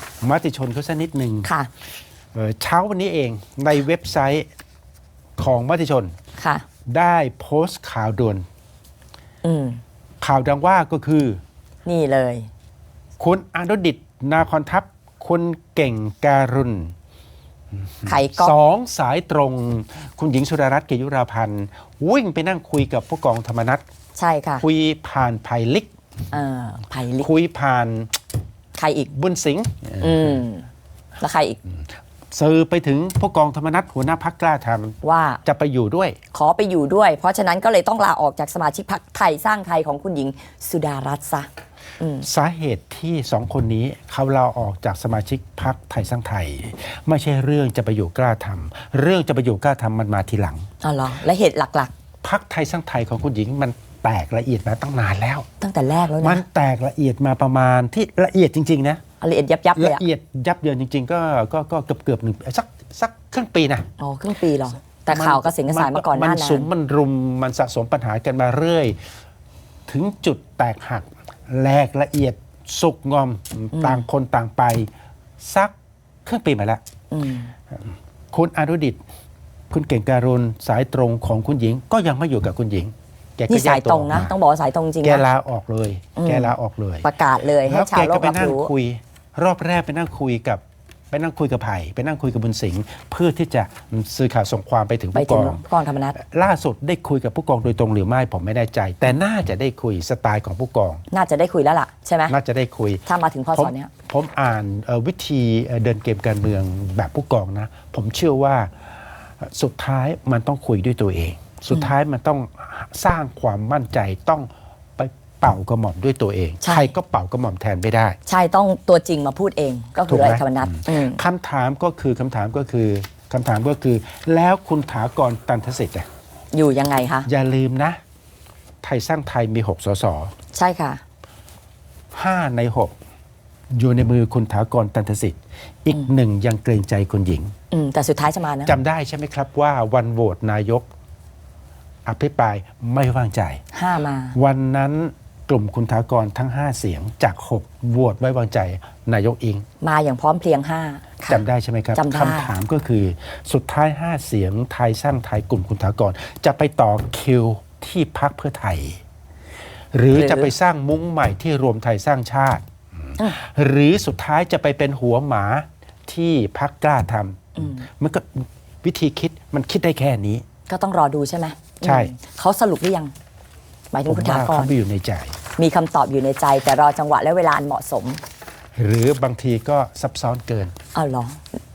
มติชนเขาสักนิดหนึ่งค่ะ เอ่อเช้าวันนี้เองในเว็บไซต์ของมติชน ค่ะ ได้โพสต์ข่าวด่วนอืมข่าวดังว่าก็คือ นี่เลย คุณอนุดิตนาคอนทัพ คุณเก่งการุณ ไข่ก๊อก สองสายตรง คุณหญิงสุดารัตน์เกยุราพันธ์วิ่งไปนั่งคุยกับผู้กองธรรมนัฐใช่ค่ะคุยผ่านไผ่ลิก เออไผ่ลิกคุยผ่านใครอีกบุญสิงห์อืมแล้วใครอีก สื่อไปถึงผู้กองธรรมนัฐหัวหน้าพักกล้าทว่าำจะไปอยู่ด้วย ขอไปอยู่ด้วย เพราะฉะนั้นก็เลยต้องลาออกจากสมาชิกพรรคไทยสร้างไทยของคุณหญิงสุดารัตน์ซะสาเหตุที่สองคนนี้เขาลาออกจากสมาชิกพักไทยสร้างไทย ไม่ใช่เรื่องจะไปอยู่กล้าทำเรื่องจะไปอยู่กล้าทำมันมาทีหลังอ๋อเหรอและเหตุหลักพักไทยสร้างไทยของคุณหญิงมันแตกละเอียดมาตั้งนานแล้วๆตั้งแต่แรกแล้วมันะนแตกละเอียดมาประมาณที่ละเอียดจริง ๆ นะ ละเอียดยับยับๆเลยละอะเอียดยับเยินจริง ๆ ก็ก็ก็เกือบเกือบหนึ่งสักสักครึ่งปีนะอ๋อครึ่งปีเหรอ แต่ข่าวกระเสียงกระสายมาก่อนหน้ามันนั้สุมนมันรุมมันสะสมปัญหากันมาเรื่อย ถึงจุดแตกหักแหลกละเอียดสุกงอมต่างคนต่างไป สักครึ่งปีมาแล้ว อืม คุณอนุดิต คุณเก่งการุณสายตรงของคุณหญิง ก็ยังไม่อยู่กับคุณหญิง แกก็นี่แยสากยตัวตรงออกนะมาต้องบอกว่าสายตรงจริงแกนะ ลาออกเลย อืม แกลาออกเลย ประกาศเลยให้แล้วชาแกวโลก็กไปรับนั่งรู้ คุย รอบแรกไปนั่งคุยกับไปนั่งคุยกับไผ่ไปนั่งคุยกับบุญสิงห์เพื่อที่จะสื่อข่าวส่งความไปถึงไปผู้กถึงองกองธรรมนัฐล่าสุดได้คุยกับผู้กองโดยตรงหรือไม่ผมไม่แน่ใจ แต่น่าจะได้คุยสไตล์ของผู้กอง น่าจะได้คุยแล้วล่ะใช่ไหมน่าจะได้คุย ถ้ามาถึงพอผสมอนเนี้ย ผมอ่านเอ่อวิธีเอ่อเดินเกมการเมืองแบบผู้กองนะ ผมเชื่อว่าเอ่อสุดท้ายมันต้องคุยด้วยตัวเอง สุดท้ายมันต้องสร้างความมั่นใจต้องไป เป่ากระหม่อมด้วยตัวเอง ใช่ ใครก็เป่ากระหม่อมแทนไม่ได้ ใช่ต้องตัวจริงมาพูดเองก็คือถูกไหมไอ้ธรรมนัฐอืมคำถามก็คือคำถามก็คือคำถามก็คือ แล้วคุณถากรตันทสิทธิ์อะอยู่ยังไงคะ อย่าลืมนะ ไทยสร้างไทยมี 6 สสใช่ค่ะ5ใน 6 อยู่ในมือคุณถากรตันทสิทธิ์ อีกหนึ่งยังเกรงใจคุณหญิงอืมแต่สุดท้ายจะมานะจำได้ใช่ไหมครับว่าวันโหวตนายก อภิปรายไม่วางใจ ห้ามา วันนั้น กลุ่มคุณถากรทั้ง 5 เสียงจาก 6โหวตไว้วางใจนายกอิงมาอย่างพร้อมเพรียงห้าค่ะจำได้ใช่ไหมครับจำได้ คำถามก็คือสุดท้าย 5 เสียงไทยสร้างไทยกลุ่มคุณถากร จะไปต่อคิวที่พักเพื่อไทย หรือจะไปสร้างมุ้งใหม่ที่รวมไทยสร้างชาติ หรือสุดท้ายจะไปเป็นหัวหมาที่พักกล้าทำมันก็วิธีคิดมันคิดได้แค่นี้ ก็ต้องรอดูใช่ไหมใช่ อืมเขาสรุปหรือยัง หมายถึผงมคุณว่าถากร เขาไม่อยู่ในใจ มีคำตอบอยู่ในใจ แต่รอจังหวะและเวลาอันเหมาะสมหรือบางทีก็ซับซ้อนเกิน เอาเหรอ